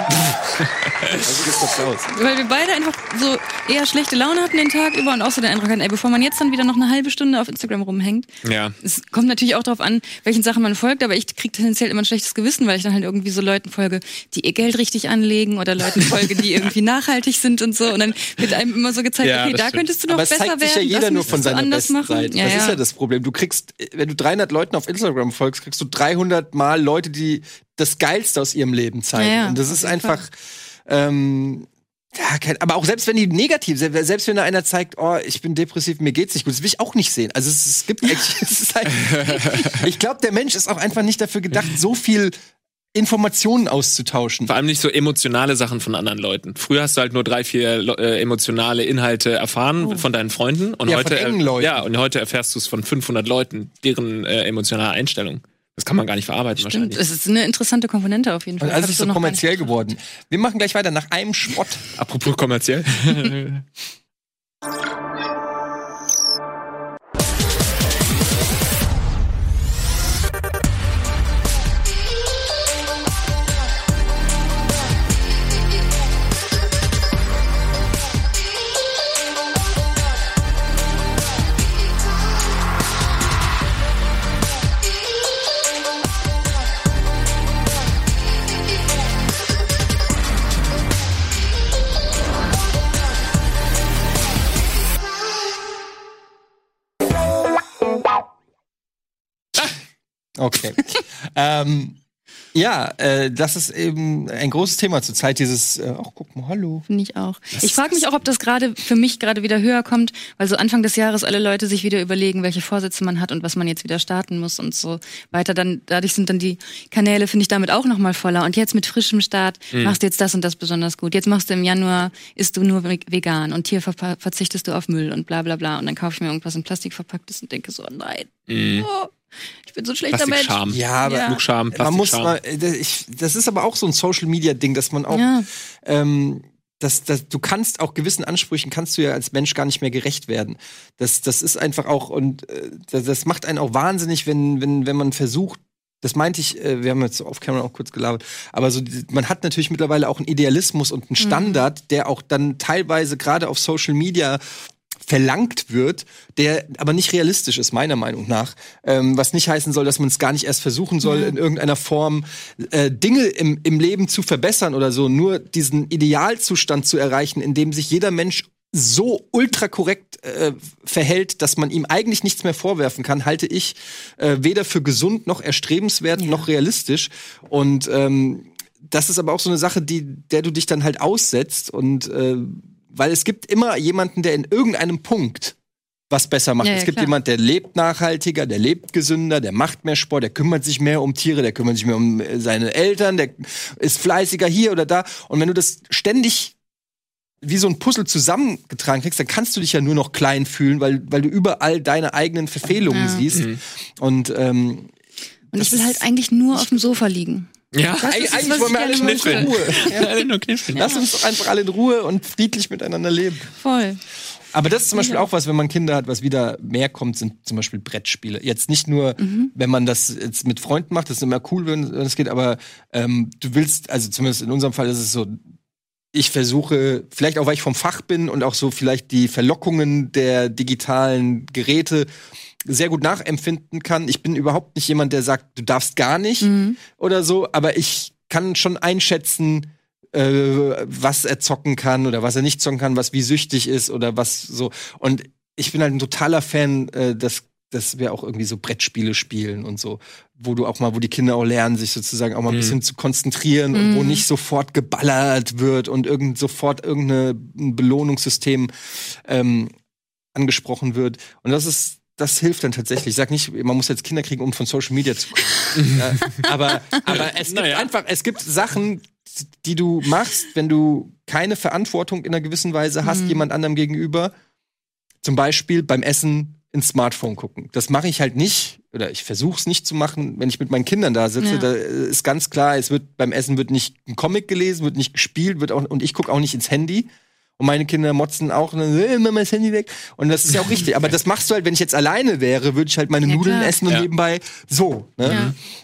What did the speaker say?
Weil wir beide einfach so eher schlechte Laune hatten den Tag über und auch so den Eindruck hatten, ey, bevor man jetzt dann wieder noch eine halbe Stunde auf Instagram rumhängt. ja. Es kommt natürlich auch darauf an, welchen Sachen man folgt, aber ich kriege tendenziell immer ein schlechtes Gewissen, weil ich dann halt irgendwie so Leuten folge, die ihr Geld richtig anlegen oder Leuten folge, die irgendwie nachhaltig sind und so. Und dann wird einem immer so gezeigt, Ja, okay, das da stimmt. könntest du noch Aber es besser zeigt sich werden. ja jeder das nur von seiner besten machen. Seite. Ja, das ist ja. ja das Problem. Du kriegst, wenn du 300 Leuten auf Instagram folgst, kriegst du 300 Mal Leute, die das Geilste aus ihrem Leben zeigen. Ja, ja, Und das ist einfach, ähm, ja, kein, aber auch selbst wenn die negativ sind, selbst wenn da einer zeigt, oh, ich bin depressiv, mir geht's nicht gut, das will ich auch nicht sehen. Also es, es gibt eigentlich, es ist halt, ich glaube, der Mensch ist auch einfach nicht dafür gedacht, so viel Informationen auszutauschen. Vor allem nicht so emotionale Sachen von anderen Leuten. Früher hast du halt nur drei, vier äh, emotionale Inhalte erfahren von deinen Freunden. Und Oh. Ja, heute, von engen Leuten. ja, und heute erfährst du es von 500 Leuten, deren äh, emotionale Einstellung. Das kann man gar nicht verarbeiten Stimmt, wahrscheinlich. es ist eine interessante Komponente auf jeden Fall. Und alles Hab ist so kommerziell geworden. Wir machen gleich weiter nach einem Schrott. Apropos kommerziell. Okay. ähm, ja, äh, das ist eben ein großes Thema zurzeit, dieses, äh, ach, guck mal, hallo. Finde ich auch. ich frage mich auch, ob das gerade für mich gerade wieder höher kommt, weil so Anfang des Jahres alle Leute sich wieder überlegen, welche Vorsätze man hat und was man jetzt wieder starten muss und so weiter. Dann dadurch sind dann die Kanäle finde ich damit auch noch mal voller. Und jetzt mit frischem Start machst du jetzt das und das besonders gut. Jetzt machst du im Januar isst du nur ve- vegan und hier ver verzichtest du auf Müll und bla bla bla. Und dann kaufe ich mir irgendwas in Plastik verpacktes und denke so, oh nein, Mhm. oh, ich bin so ein schlechter Mensch. Ja, aber Ja. Flugscham, man muss mal, äh, das- das ist aber auch so ein Social Media Ding, dass man auch, Ja. ähm, dass, dass du kannst auch gewissen Ansprüchen kannst du ja als Mensch gar nicht mehr gerecht werden. Das, das ist einfach auch und äh, das, das macht einen auch wahnsinnig, wenn wenn wenn man versucht das meinte ich, äh, wir haben jetzt auf Camera auch kurz gelabert, aber so, man hat natürlich mittlerweile auch einen Idealismus und einen Standard, der auch dann teilweise gerade auf Social Media verlangt wird, der aber nicht realistisch ist, meiner Meinung nach. Ähm, was nicht heißen soll, dass man es gar nicht erst versuchen soll, in irgendeiner Form äh, Dinge im, im Leben zu verbessern oder so, nur diesen Idealzustand zu erreichen, in dem sich jeder Mensch so ultra korrekt äh, verhält, dass man ihm eigentlich nichts mehr vorwerfen kann, halte ich äh, weder für gesund noch erstrebenswert noch realistisch. Und ähm, das ist aber auch so eine Sache, die, der du dich dann halt aussetzt und äh, weil es gibt immer jemanden, der in irgendeinem Punkt was besser macht. Ja, ja, es gibt klar. jemand, der lebt nachhaltiger, der lebt gesünder, der macht mehr Sport, der kümmert sich mehr um Tiere, der kümmert sich mehr um äh, seine Eltern, der ist fleißiger hier oder da. Und wenn du das ständig wie so ein Puzzle zusammengetragen kriegst, dann kannst du dich ja nur noch klein fühlen, weil, weil du überall deine eigenen Verfehlungen Ja. siehst. Und ähm, Und ich will halt eigentlich nur auf dem Sofa liegen. Ja, Das ist Eig- es, eigentlich wollen wir alle nur in. Ruhe. alle nur kniffeln. Lass uns doch einfach alle in Ruhe und friedlich miteinander leben. Voll. Aber das ist zum Beispiel auch was, wenn man Kinder hat, was wieder mehr kommt, sind zum Beispiel Brettspiele. Jetzt nicht nur, wenn man das jetzt mit Freunden macht, das ist immer cool, wenn wenn es geht, aber ähm, du willst, also zumindest in unserem Fall ist es so, ich versuche, vielleicht auch weil ich vom Fach bin und auch so vielleicht die Verlockungen der digitalen Geräte sehr gut nachempfinden kann. Ich bin überhaupt nicht jemand, der sagt, du darfst gar nicht oder so, aber ich kann schon einschätzen, äh, was er zocken kann oder was er nicht zocken kann, was wie süchtig ist oder was so. Und ich bin halt ein totaler Fan, äh, dass, dass wir auch irgendwie so Brettspiele spielen und so, wo du auch mal, wo die Kinder auch lernen, sich sozusagen auch mal ein bisschen zu konzentrieren und wo nicht sofort geballert wird und irgend sofort irgendein Belohnungssystem ähm, angesprochen wird. Und das ist das hilft dann tatsächlich. Ich sag nicht, man muss jetzt Kinder kriegen, um von Social Media zu kommen. ja, aber, aber es gibt Naja. einfach, es gibt Sachen, die du machst, wenn du keine Verantwortung in einer gewissen Weise hast, jemand anderem gegenüber. Zum Beispiel beim Essen ins Smartphone gucken. Das mache ich halt nicht, oder ich versuche es nicht zu machen, wenn ich mit meinen Kindern da sitze. Ja. Da ist ganz klar, es wird beim Essen wird nicht ein Comic gelesen, wird nicht gespielt, wird auch, und ich gucke auch nicht ins Handy. Und meine Kinder motzen auch, und dann, äh, Mama, das Handy weg. Und das ist ja auch richtig. Aber das machst du halt, wenn ich jetzt alleine wäre, würde ich halt meine Ja, Nudeln klar. essen und Ja. nebenbei so. Ne? Ja.